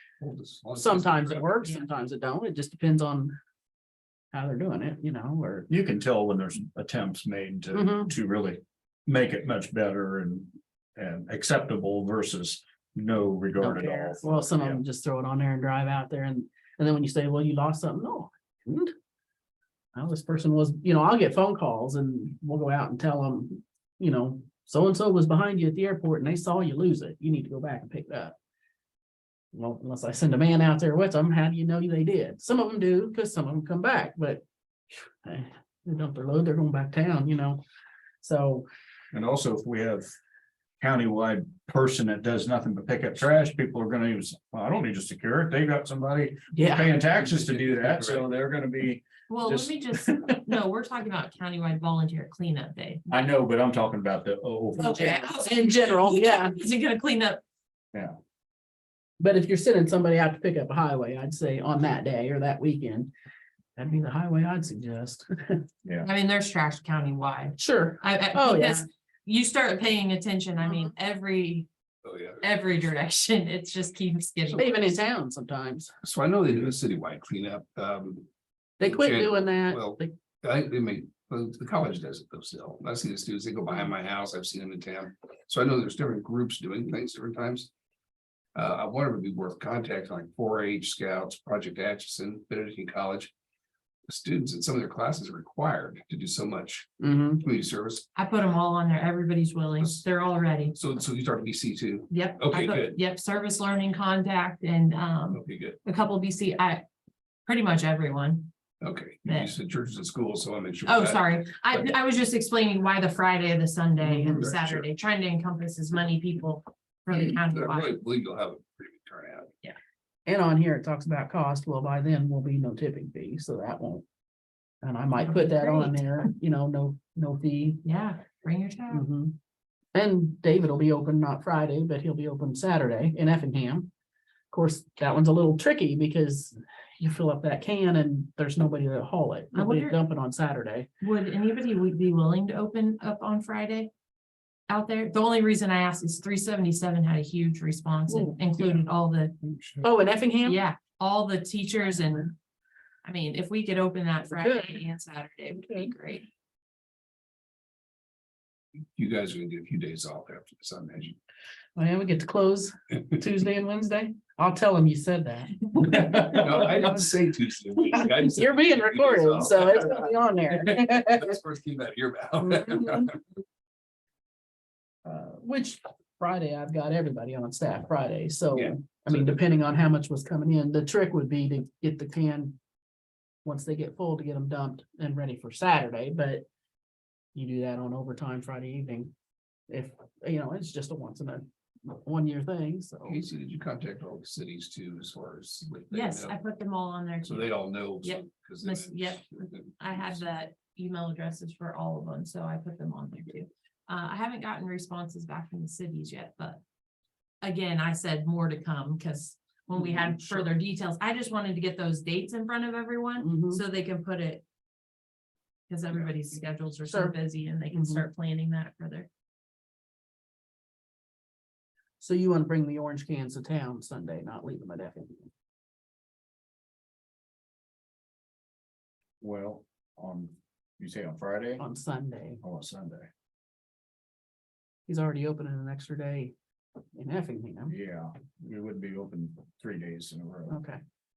Well, this- well, this- sometimes it works, Yeah. sometimes it don't, it just depends on how they're doing it, you know, or, You can tell when there's attempts made to, Mhm. to really make it much better and, and acceptable versus no don't regard at care. all. well, some of Yeah. them just throw it on there and drive out there and, and then when you say, well, you lost something, no. I didn't. Well, this person was, you know, I'll get phone calls and we'll go out and tell them, you know, so-and-so was behind you at the airport and they saw you lose it, you need to go back and pick it up. Well, unless I send a man out there with them, how do you know they did? Some of them do, because some of them come back, but eh, they dump their load, they're going back town, you know, so. And also if we have countywide person that does nothing but pick up trash, people are gonna use, well, I don't need to secure it. They got somebody Yeah, paying taxes to do that, so they're gonna be, well, let Just- me just, no, we're talking about countywide volunteer cleanup day. I know, but I'm talking about the, oh. Okay. in general, yeah. Is it gonna clean up? But if you're sending somebody out to pick up a highway, I'd say on that day or that weekend, that'd be the highway I'd suggest. I mean, there's trash countywide. Sure. I, I, Oh, yeah. Uh-huh. because you start paying attention, I mean, every, Oh, yeah. every direction, it just keeps getting. Even in town sometimes. So I know they do a citywide cleanup. Um, They quit Okay, doing that. well- They- I think they make, well, the college does it though still. I see the students, they go behind my house. I've seen them in town. So I know there's different groups doing things different times. Uh, I wonder if it'd be worth contacting like four H scouts, Project Atchison, Benedictine College. Students in some of their classes are required to do so much Mhm. community service. I put them all on there. Everybody's willing. They're all ready. So, so you start BC too. Yep. I Okay, put- good. Yep, service learning contact and, um, Okay, good. a couple BC, I, pretty much everyone. Okay. Yeah. You said churches and schools, so I'll make sure. Oh, that- sorry. I, I was just explaining why the Friday, the Sunday and the Mhm, sure. Saturday, trying to encompass as many people for the I county. really believe you'll have a pretty big turnout. And on here, it talks about cost. Well, by then will be no tipping fee, so that won't. And I might put that on Great. there, you know, no, no fee. Yeah, bring your child. Mhm. And David will be open, not Friday, but he'll be open Saturday in Effingham. Of course, that one's a little tricky because you fill up that can and there's nobody to haul it. I Nobody to wonder- dump it on Saturday. Mm. Would anybody would be willing to open up on Friday? Out there? The only reason I asked is three seventy-seven had a huge response and included all the, Oh, in Effingham? yeah, all the teachers and. I mean, if we could open that Friday and Saturday, it would be Good. great. You guys are gonna get a few days off after this, I imagine. Well, we get to close Tuesday and Wednesday. I'll tell him you said that. No, I didn't say Tuesday. week. I just said You're being Tuesday, recorded, so it's gonna be on there. That's first came out of your mouth. Mhm. Uh, Which Friday, I've got everybody on staff Friday, so, Yeah. I mean, depending on how much was coming in, the trick would be to get the can. Once they get full, to get them dumped and ready for Saturday, but you do that on overtime Friday evening. If, you know, it's just a once in a, one year thing, so. Casey, did you contact all the cities too, as far as? what they Yes, know? I put them all on there. So too. they all know. so- Yep. 'cause then Miss- it's- I have the email addresses for all of them, so I put them on there too. Uh, I haven't gotten responses back from the cities yet, but. Again, I said more to come, because when we had Mm-hmm, Mhm, sure. further details, I just wanted to get those dates in front of everyone, Mm-hmm. Mhm. so they can put it. Because everybody's schedules are so Sure. busy and they can Mm-hmm. Mhm. start planning that further. So you wanna bring the orange cans to town Sunday, not leave them at E Effingham. Well, on, you say on Friday, on Sunday. or on Sunday? He's already opening an extra day in E, Effingham. Yeah, we wouldn't be open three days in a row Okay,